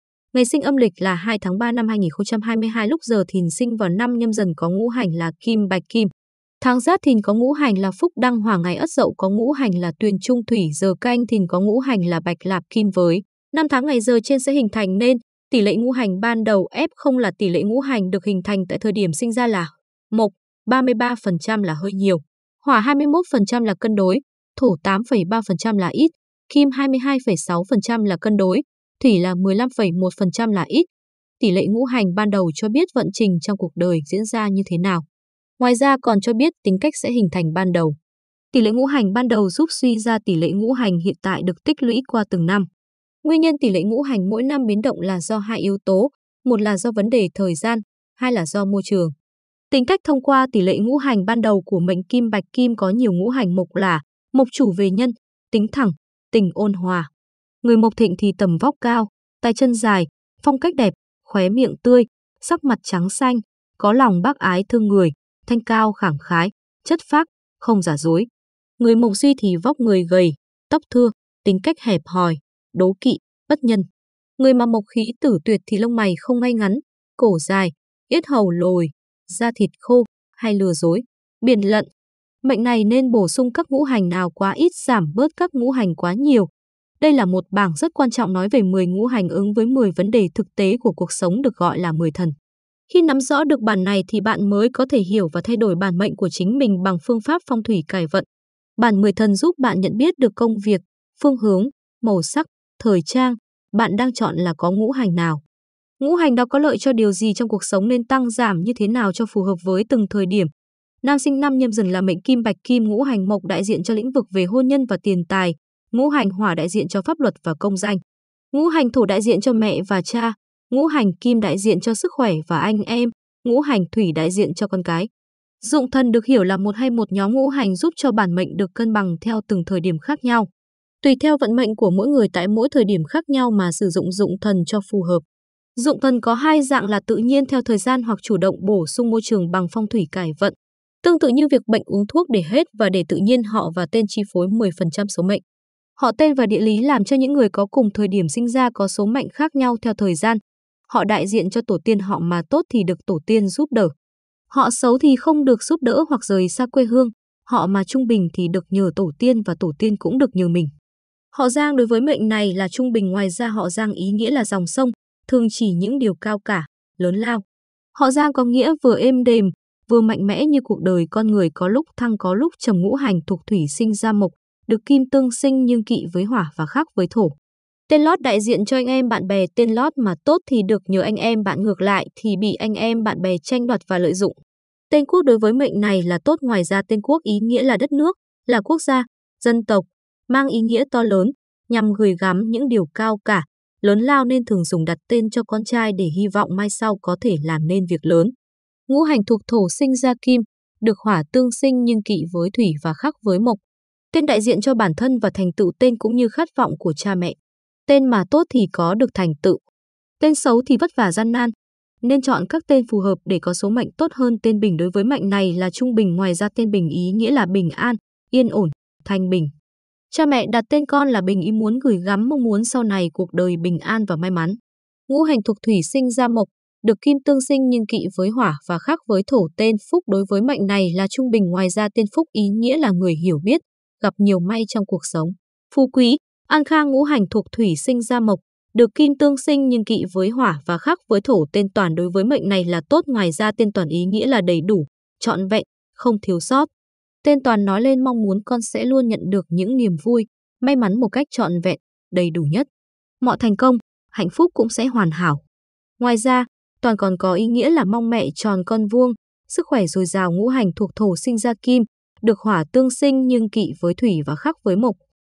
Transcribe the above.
Ngày sinh âm lịch là 2 tháng 3 năm 2022 lúc giờ thìn sinh vào năm nhâm dần có ngũ hành là Kim Bạch Kim. Tháng Giáp Thìn có ngũ hành là Phúc Đăng Hỏa ngày Ất Dậu có ngũ hành là Tuyền Trung Thủy giờ Canh Thìn có ngũ hành là Bạch Lạp Kim với. Năm tháng ngày giờ trên sẽ hình thành nên tỷ lệ ngũ hành ban đầu F0 là tỷ lệ ngũ hành được hình thành tại thời điểm sinh ra là Mộc 33% là hơi nhiều, Hỏa 21% là cân đối, Thổ 8,3% là ít, Kim 22,6% là cân đối, Thủy là 15,1% là ít. Tỷ lệ ngũ hành ban đầu cho biết vận trình trong cuộc đời diễn ra như thế nào. Ngoài ra còn cho biết tính cách sẽ hình thành ban đầu. Tỷ lệ ngũ hành ban đầu giúp suy ra tỷ lệ ngũ hành hiện tại được tích lũy qua từng năm. Nguyên nhân tỷ lệ ngũ hành mỗi năm biến động là do hai yếu tố, một là do vấn đề thời gian, hai là do môi trường. Tính cách thông qua tỷ lệ ngũ hành ban đầu của mệnh kim bạch kim có nhiều ngũ hành mộc là mộc chủ về nhân, tính thẳng, tình ôn hòa. Người mộc thịnh thì tầm vóc cao, tay chân dài, phong cách đẹp, khóe miệng tươi, sắc mặt trắng xanh, có lòng bác ái thương người, thanh cao khẳng khái, chất phác, không giả dối. Người mộc duy thì vóc người gầy, tóc thưa, tính cách hẹp hòi, đố kỵ, bất nhân. Người mà mộc khí tử tuyệt thì lông mày không ngay ngắn, cổ dài, yết hầu lồi, da thịt khô, hay lừa dối, biển lận. Mệnh này nên bổ sung các ngũ hành nào quá ít giảm bớt các ngũ hành quá nhiều. Đây là một bảng rất quan trọng nói về 10 ngũ hành ứng với 10 vấn đề thực tế của cuộc sống được gọi là 10 thần. Khi nắm rõ được bản này thì bạn mới có thể hiểu và thay đổi bản mệnh của chính mình bằng phương pháp phong thủy cải vận. Bản 10 thần giúp bạn nhận biết được công việc, phương hướng, màu sắc, thời trang, bạn đang chọn là có ngũ hành nào. Ngũ hành đó có lợi cho điều gì trong cuộc sống nên tăng giảm như thế nào cho phù hợp với từng thời điểm. Nam sinh năm nhâm dần là mệnh kim bạch kim ngũ hành mộc đại diện cho lĩnh vực về hôn nhân và tiền tài, ngũ hành hỏa đại diện cho pháp luật và công danh. Ngũ hành thổ đại diện cho mẹ và cha, ngũ hành kim đại diện cho sức khỏe và anh em, ngũ hành thủy đại diện cho con cái. Dụng thần được hiểu là một hay một nhóm ngũ hành giúp cho bản mệnh được cân bằng theo từng thời điểm khác nhau. Tùy theo vận mệnh của mỗi người tại mỗi thời điểm khác nhau mà sử dụng dụng thần cho phù hợp. Dụng thần có hai dạng là tự nhiên theo thời gian hoặc chủ động bổ sung môi trường bằng phong thủy cải vận. Tương tự như việc bệnh uống thuốc để hết và để tự nhiên họ và tên chi phối 10% số mệnh. Họ tên và địa lý làm cho những người có cùng thời điểm sinh ra có số mệnh khác nhau theo thời gian. Họ đại diện cho tổ tiên họ mà tốt thì được tổ tiên giúp đỡ. Họ xấu thì không được giúp đỡ hoặc rời xa quê hương. Họ mà trung bình thì được nhờ tổ tiên và tổ tiên cũng được nhờ mình. Họ Giang đối với mệnh này là trung bình ngoài ra họ Giang ý nghĩa là dòng sông, thường chỉ những điều cao cả, lớn lao. Họ Giang có nghĩa vừa êm đềm, vừa mạnh mẽ như cuộc đời con người có lúc thăng có lúc trầm ngũ hành thuộc thủy sinh ra mộc, được kim tương sinh nhưng kỵ với hỏa và khác với thổ. Tên lót đại diện cho anh em bạn bè tên lót mà tốt thì được nhờ anh em bạn ngược lại thì bị anh em bạn bè tranh đoạt và lợi dụng. Tên quốc đối với mệnh này là tốt ngoài ra tên quốc ý nghĩa là đất nước, là quốc gia, dân tộc, mang ý nghĩa to lớn, nhằm gửi gắm những điều cao cả, lớn lao nên thường dùng đặt tên cho con trai để hy vọng mai sau có thể làm nên việc lớn. Ngũ hành thuộc thổ sinh ra kim, được hỏa tương sinh nhưng kỵ với thủy và khắc với mộc. Tên đại diện cho bản thân và thành tựu tên cũng như khát vọng của cha mẹ. Tên mà tốt thì có được thành tựu. Tên xấu thì vất vả gian nan. Nên chọn các tên phù hợp để có số mệnh tốt hơn tên bình đối với mệnh này là trung bình ngoài ra tên bình ý nghĩa là bình an, yên ổn, thanh bình. Cha mẹ đặt tên con là Bình ý muốn gửi gắm mong muốn sau này cuộc đời bình an và may mắn. Ngũ hành thuộc thủy sinh ra mộc, được kim tương sinh nhưng kỵ với hỏa và khác với thổ tên phúc đối với mệnh này là trung bình ngoài ra tên phúc ý nghĩa là người hiểu biết, gặp nhiều may trong cuộc sống. Phú quý, an khang ngũ hành thuộc thủy sinh ra mộc, được kim tương sinh nhưng kỵ với hỏa và khác với thổ tên toàn đối với mệnh này là tốt ngoài ra tên toàn ý nghĩa là đầy đủ, trọn vẹn, không thiếu sót. Tên Toàn nói lên mong muốn con sẽ luôn nhận được những niềm vui, may mắn một cách trọn vẹn, đầy đủ nhất. Mọi thành công, hạnh phúc cũng sẽ hoàn hảo. Ngoài ra, Toàn còn có ý nghĩa là mong mẹ tròn con vuông, sức khỏe dồi dào ngũ hành thuộc thổ sinh ra kim, được hỏa tương sinh nhưng kỵ với thủy và khắc với mộc.